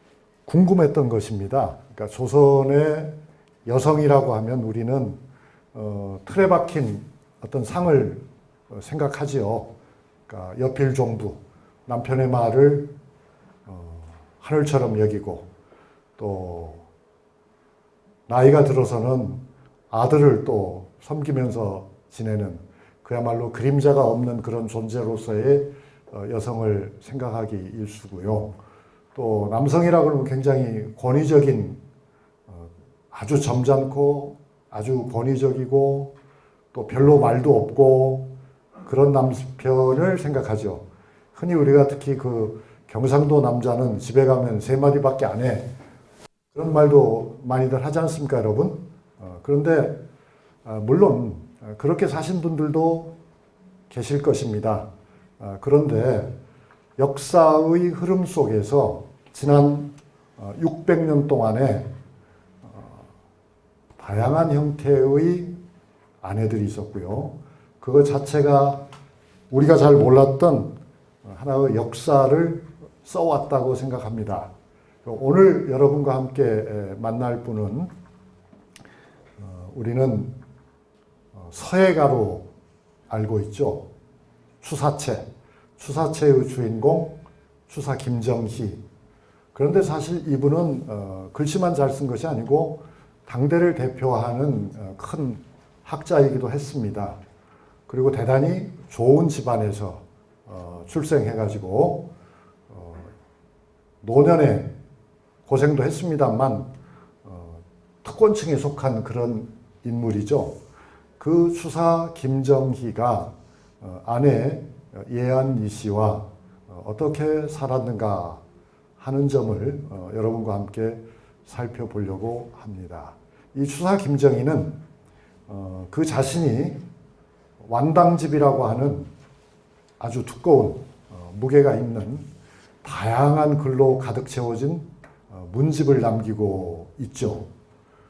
궁금했던 것입니다. 그러니까 조선의 여성이라고 하면 우리는 어, 틀에 박힌 어떤 상을 어, 생각하지요. 그러니까 여필 종부, 남편의 말을 어, 하늘처럼 여기고 또 나이가 들어서는 아들을 또 섬기면서 지내는 그야말로 그림자가 없는 그런 존재로서의 어, 여성을 생각하기 일수고요. 또 남성이라고 하면 굉장히 권위적인 어, 아주 점잖고 아주 권위적이고 또 별로 말도 없고 그런 남편을 생각하죠. 흔히 우리가 특히 그 경상도 남자는 집에 가면 세 마디밖에 안 해. 그런 말도 많이들 하지 않습니까, 여러분? 어, 그런데 아, 물론 아, 그렇게 사신 분들도 계실 것입니다. 아, 그런데 역사의 흐름 속에서 지난 어, 600년 동안에 어, 다양한 형태의 아내들이 있었고요. 그거 자체가 우리가 잘 몰랐던 하나의 역사를 써왔다고 생각합니다. 오늘 여러분과 함께 에, 만날 분은 어, 우리는 어, 서예가로 알고 있죠. 추사체, 추사체의 주인공 추사 김정희. 그런데 사실 이분은 어, 글씨만 잘 쓴 것이 아니고 당대를 대표하는 어, 큰 학자이기도 했습니다. 그리고 대단히 좋은 집안에서 어, 출생해가지고 어, 노년에 고생도 했습니다만 어, 특권층에 속한 그런 인물이죠. 그 추사 김정희가 어, 아내 예안이 씨와 어, 어떻게 살았는가 하는 점을 어, 여러분과 함께 살펴보려고 합니다. 이 추사 김정희는 어, 그 자신이 완당집이라고 하는 아주 두꺼운 어, 무게가 있는 다양한 글로 가득 채워진 어, 문집을 남기고 있죠.